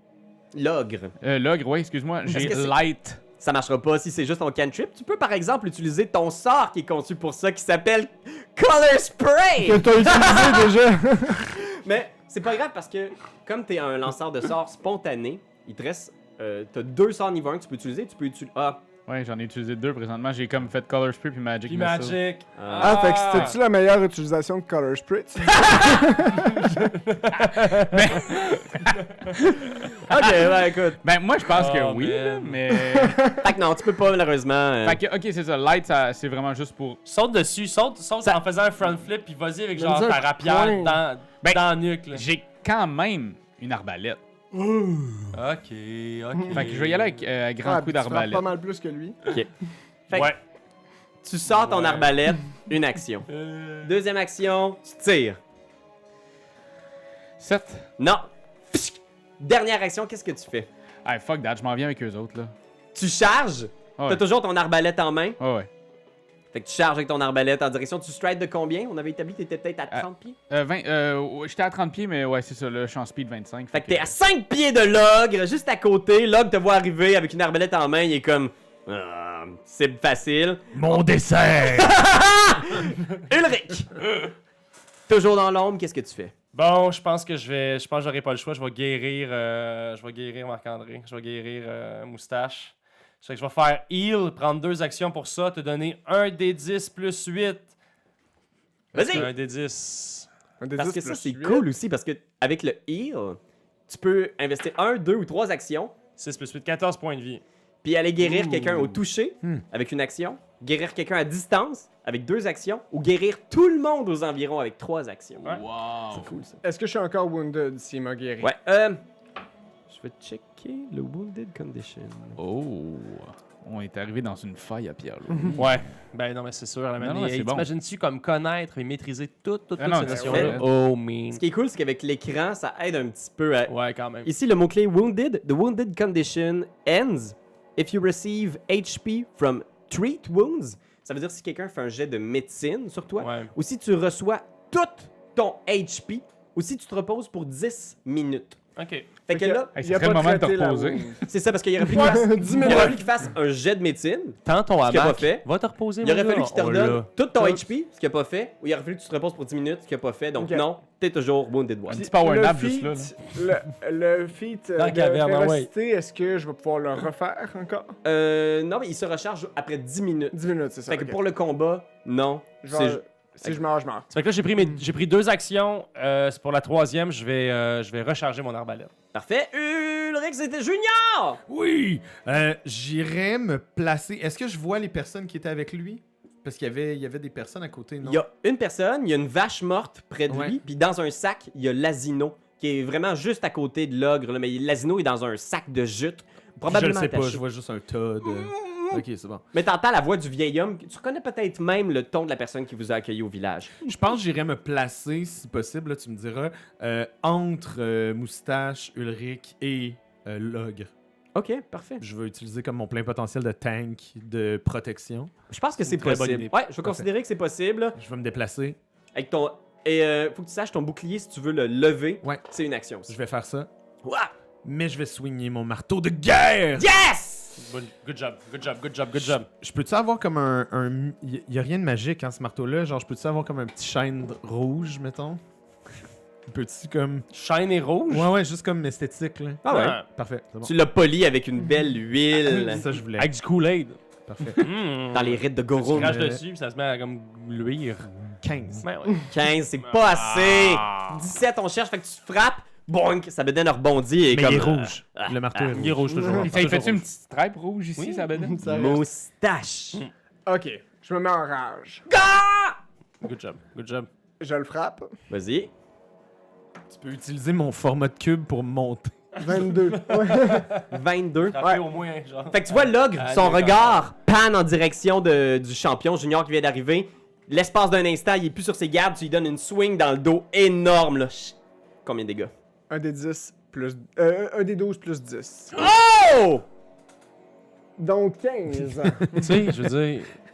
L'ogre. Euh, L'ogre, ouais, excuse-moi, j'ai que c'est- light. Ça marchera pas si c'est juste ton cantrip. Tu peux par exemple utiliser ton sort qui est conçu pour ça qui s'appelle Color Spray! Que t'as utilisé déjà. Mais c'est pas grave parce que comme t'es un lanceur de sorts spontané, il te reste. euh, t'as deux sorts niveau 1 que tu peux utiliser. Tu peux utiliser. Ah, Ouais, j'en ai utilisé deux présentement. J'ai comme fait Color Spray puis Magic. Missile. ah. Ah, fait que c'était-tu la meilleure utilisation de Color Spritz? ok, ben écoute. Ben, moi, je pense que Oh, oui, man. là, mais. Fait que non, tu peux pas malheureusement. euh, fait que, ok, c'est ça. Light, ça- c'est vraiment juste pour. Saute dessus, saute, saute en faisant un front flip, puis vas-y avec Mais genre dis un ta rapière point. dans, Ben, dans la nuque. là. J'ai quand même une arbalète. Ok, ok. Fait que je vais y aller avec euh, un grand Ah, coup tu frappes d'arbalète. pas mal plus que lui. Fait que Ouais. tu sors ton Ouais. arbalète, une action. Euh, Deuxième action, tu tires. 7. Non. Pshk. Dernière action, qu'est-ce que tu fais Ah, fuck that, je m'en viens avec eux autres, là. Tu charges, Ah t'as ouais. toujours ton arbalète en main. Ah ouais. Fait que tu charges avec ton arbalète en direction. Tu strides de combien On avait établi que t'étais peut-être à Ah. 30 pieds. Euh, 20, euh, ouais, J'étais à 30 pieds, mais ouais, c'est ça, là, je suis en speed 25. Fait que t'es à 5 pieds de Logre, juste à côté. Logre te voit arriver avec une arbalète en main. Il est comme. Ah, c'est facile. Mon dessert! Ulrich Toujours dans l'ombre, qu'est-ce que tu fais Bon, je pense que je vais. Je pense que j'aurai pas le choix. Je vais guérir. euh, je vais guérir Marc-André. Je vais guérir euh, Moustache. Je sais que je vais faire heal, prendre deux actions pour ça, te donner un des 10 plus 8. Un Vas-y des 10. Un des Parce 10 que ça, plus c'est huit. cool aussi, parce que avec le heal, tu peux investir un, deux ou trois actions, 6 plus 8, 14 points de vie. puis aller guérir quelqu'un au toucher avec une action, guérir quelqu'un à distance avec deux actions, ou guérir tout le monde aux environs avec trois actions. Ouais. C'est cool ça. Est-ce que je suis encore wounded s'il m'a guéri? Ouais, euh, je vais checker le Wounded Condition. Oh. On est arrivé dans une faille à Pierre. Ouais. Ben non, mais c'est sûr. La Non, manière. non, c'est bon. T'imagines-tu comme connaître et maîtriser toutes toutes Ah toutes non, ces c'est notions-là? vrai. Oh, man. Ce qui est cool, c'est qu'avec l'écran, ça aide un petit peu à Ouais, quand même. Ici, le mot-clé Wounded. The wounded condition ends if you receive HP from treat wounds. Ça veut dire si quelqu'un fait un jet de médecine sur toi, Ouais. ou si tu reçois tout ton HP, ou si tu te reposes pour 10 minutes. Ok. Fait que Fait que- là, Hey, Il c'est a très le moment de te traité la reposer. wound. c'est ça, parce qu'il aurait fallu qu'il fasse- 10 il minutes. aurait fallu qu'il fasse un jet de médecine, Tends ton qu'il a pas hamac. fait. Va te reposer. il mon aurait gars. Oh fallu que tu te On redonne l'a. tout ton Tout. HP, ce qu'il a pas fait, ou il aurait fallu que tu te reposes pour 10 minutes, ce qu'il a pas fait. Donc Ok. non, t'es toujours Wounded One. Un petit power le nap feat, juste là. là. Le, le feat euh, Dans la de caverne, ah ouais. férocité, est-ce que je vais pouvoir le refaire encore? Euh, non, mais il se recharge après 10 minutes. 10 minutes, c'est ça. Fait que ok. pour le combat, non. Je vais- c'est- Si je meurs, je meurs. Ça fait que là, j'ai pris, mes- j'ai pris deux actions. Euh, c'est pour la troisième, je vais, euh, je vais recharger mon arbalète. Parfait. Ulrich, c'était Junior! Oui! Euh, J'irais me placer. Est-ce que je vois les personnes qui étaient avec lui? Parce qu'il y avait, il y avait des personnes à côté, non? Il y a une personne, il y a une vache morte près de Ouais. lui, puis dans un sac, il y a l'asino, qui est vraiment juste à côté de l'ogre, là, mais l'asino est dans un sac de jute. je le Probablement sais pas, attaché. je vois juste un tas de... Ok, c'est bon. Mais t'entends la voix du vieil homme. Tu reconnais peut-être même le ton de la personne qui vous a accueilli au village. Je pense que j'irais me placer, si possible, là, tu me diras, euh, entre euh, Moustache, Ulrich et euh, Logre. Ok, parfait. Je veux utiliser comme mon plein potentiel de tank, de protection. Je pense que c'est très bonne possible. idée. Ouais, je vais considérer que c'est possible. Je vais me déplacer. Avec ton. Et euh, faut que tu saches ton bouclier, si tu veux le lever, Ouais. c'est une action. Je aussi. Ah! vais faire ça. Ouah! Mais je vais soigner mon marteau de guerre! Yes! Bon- Good job, good job, good job, good job. Je peux-tu avoir comme un. un... Y y a rien de magique, hein, ce marteau-là? Genre, je peux-tu avoir comme un petit chaîne rouge, mettons? Peux-tu comme. Shine et rouge. Ouais, ouais, juste comme esthétique, là. Ah ouais. Ah, Parfait, c'est bon. Tu l'as poli avec une belle huile Ah, Ça, je voulais. Avec du Kool-Aid. Parfait. Mm. dans les rites de Tu Goron. craches mais- dessus, puis ça se met à comme luire. 15. Ben ouais. 15, c'est pas Ah. assez. 17, on cherche, fait que tu frappes, bonk, ça bedaine a rebondi et Mais comme il est rouge. euh, le marteau est rouge. Mm-hmm. Il est rouge toujours. Il fait- il fait-tu une petite stripe rouge ici, ça bedaine? Ça reste. euh, moustache. Mm. Ok, je me mets en rage. Good job, good job. Je le frappe. Vas-y. Tu peux utiliser mon format de cube pour monter. 22. Ouais. 22. Frappez au moins, genre. Fait que tu vois l'ogre, Ah, son d'accord. regard panne en direction de- du champion junior qui vient d'arriver. L'espace d'un instant, il est plus sur ses gardes, tu lui donnes une swing dans le dos énorme là. Chut. Combien de dégâts Un des 10 plus. Euh, un des 12 plus 10. Oh Donc 15. tu sais, je veux dire,